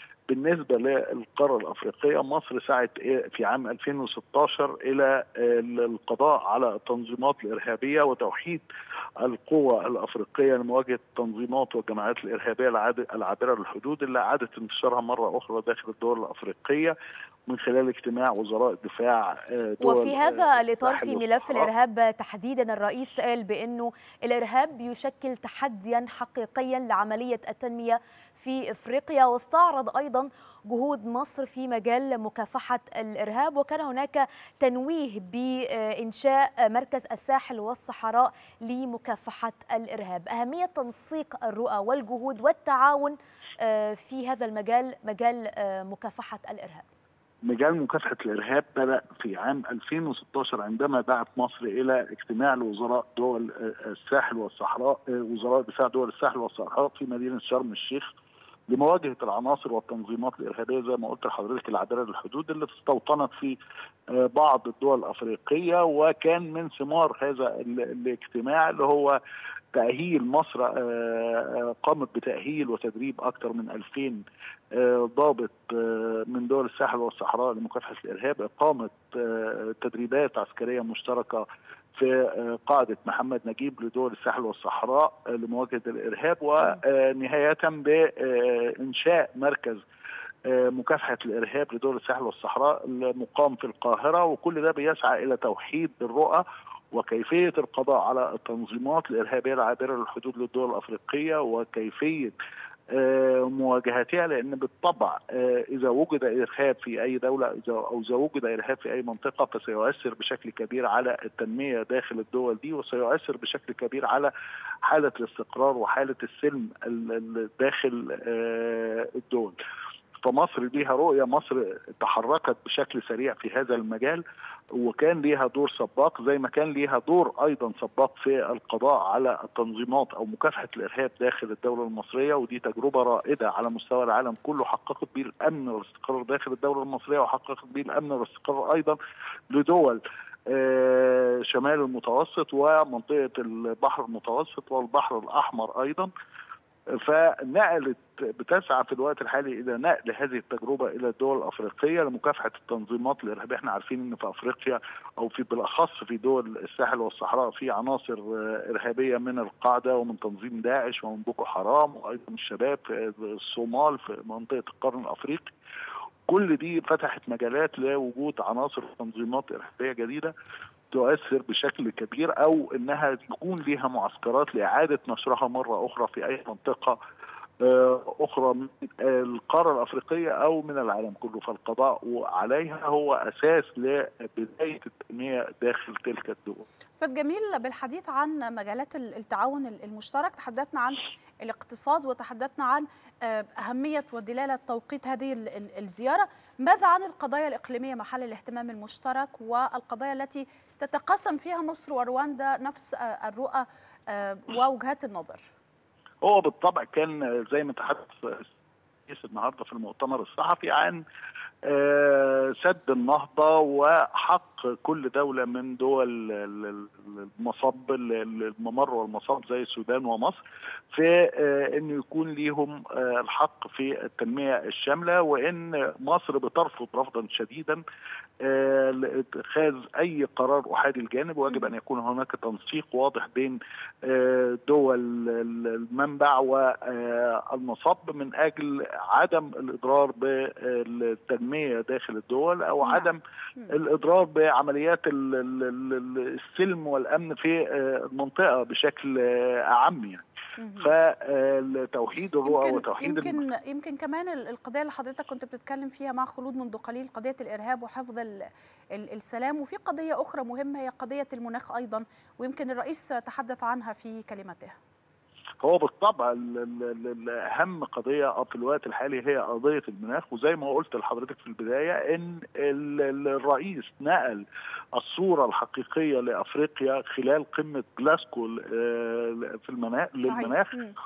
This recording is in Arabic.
بالنسبة للقارة الأفريقية مصر سعت في عام 2016 إلى القضاء على التنظيمات الإرهابية وتوحيد القوى الأفريقية لمواجهة التنظيمات والجماعات الإرهابية العابرة للحدود اللي أعادت انتشارها مرة أخرى داخل الدول الأفريقية من خلال اجتماع وزراء الدفاع دول وفي هذا الإطار في ملف الإرهاب تحديدا الرئيس قال بأنه الإرهاب يشكل تحديا حقيقيا لعملية التنمية في إفريقيا واستعرض أيضا جهود مصر في مجال مكافحة الإرهاب وكان هناك تنويه بإنشاء مركز الساحل والصحراء لمكافحة الإرهاب. أهمية تنسيق الرؤى والجهود والتعاون في هذا المجال مجال مكافحة الإرهاب. مجال مكافحة الإرهاب بدأ في عام 2016 عندما دعت مصر إلى اجتماع لوزراء دول الساحل والصحراء وزراء دفاع دول الساحل والصحراء في مدينة شرم الشيخ. لمواجهة العناصر والتنظيمات الإرهابية زي ما قلت لحضرتك العابرة للحدود اللي استوطنت في بعض الدول الأفريقية. وكان من ثمار هذا الاجتماع اللي هو تأهيل مصر قامت بتأهيل وتدريب أكثر من 2000 ضابط من دول الساحل والصحراء لمكافحة الإرهاب. إقامة تدريبات عسكرية مشتركة في قاعدة محمد نجيب لدول الساحل والصحراء لمواجهة الإرهاب ونهاية بإنشاء مركز مكافحة الإرهاب لدول الساحل والصحراء المقام في القاهرة وكل ده بيسعى إلى توحيد الرؤى وكيفية القضاء على التنظيمات الإرهابية العابرة للحدود للدول الأفريقية وكيفية مواجهتها لأن بالطبع إذا وجد إرهاب في أي دولة أو إذا وجد إرهاب في أي منطقة فسيؤثر بشكل كبير على التنمية داخل الدول دي وسيؤثر بشكل كبير على حالة الاستقرار وحالة السلم داخل الدول. فمصر ليها رؤية مصر تحركت بشكل سريع في هذا المجال وكان ليها دور سباق زي ما كان ليها دور أيضا سباق في القضاء على التنظيمات أو مكافحة الإرهاب داخل الدولة المصرية ودي تجربة رائدة على مستوى العالم كله حققت به الأمن والاستقرار داخل الدولة المصرية وحققت به الأمن والاستقرار أيضا لدول شمال المتوسط ومنطقة البحر المتوسط والبحر الأحمر أيضا. فنقلت بتسعى في الوقت الحالي إلى نقل هذه التجربة إلى الدول الأفريقية لمكافحة التنظيمات الارهابيه، إحنا عارفين إن في أفريقيا أو في بالأخص في دول الساحل والصحراء في عناصر إرهابية من القاعدة ومن تنظيم داعش ومن بوكو حرام وأيضا الشباب في الصومال في منطقة القرن الأفريقي. كل دي فتحت مجالات لوجود عناصر تنظيمات إرهابية جديدة تؤثر بشكل كبير أو إنها يكون لها معسكرات لإعادة نشرها مرة أخرى في أي منطقة أخرى من القارة الأفريقية أو من العالم كله فالقضاء عليها هو أساس لبداية التنمية داخل تلك الدول. أستاذ جميل بالحديث عن مجالات التعاون المشترك تحدثنا عن الاقتصاد وتحدثنا عن أهمية ودلالة توقيت هذه الزيارة، ماذا عن القضايا الإقليمية محل الاهتمام المشترك والقضايا التي تتقاسم فيها مصر ورواندا نفس الرؤى ووجهات النظر؟ هو بالطبع كان زي ما تحدث النهارده في المؤتمر الصحفي عن سد النهضة وحق كل دولة من دول المصب الممر والمصب زي السودان ومصر في انه يكون ليهم الحق في التنمية الشاملة وإن مصر بترفض رفضا شديدا لإتخاذ أي قرار احادي الجانب ويجب أن يكون هناك تنسيق واضح بين دول المنبع والمصب من أجل عدم الإضرار بالتنمية داخل الدول أو نعم. عدم الإضرار بعمليات السلم والأمن في المنطقة بشكل اعم يعني. فتوحيد الرؤى وتوحيد يمكن المجتمع. يمكن كمان القضية اللي حضرتك كنت بتتكلم فيها مع خلود منذ قليل قضية الإرهاب وحفظ السلام وفي قضية أخرى مهمة هي قضية المناخ أيضا ويمكن الرئيس تحدث عنها في كلمته هو بالطبع أهم قضية في الوقت الحالي هي قضية المناخ وزي ما قلت لحضرتك في البداية إن الرئيس نقل الصورة الحقيقية لأفريقيا خلال قمة جلاسكو في المناخ للمناخ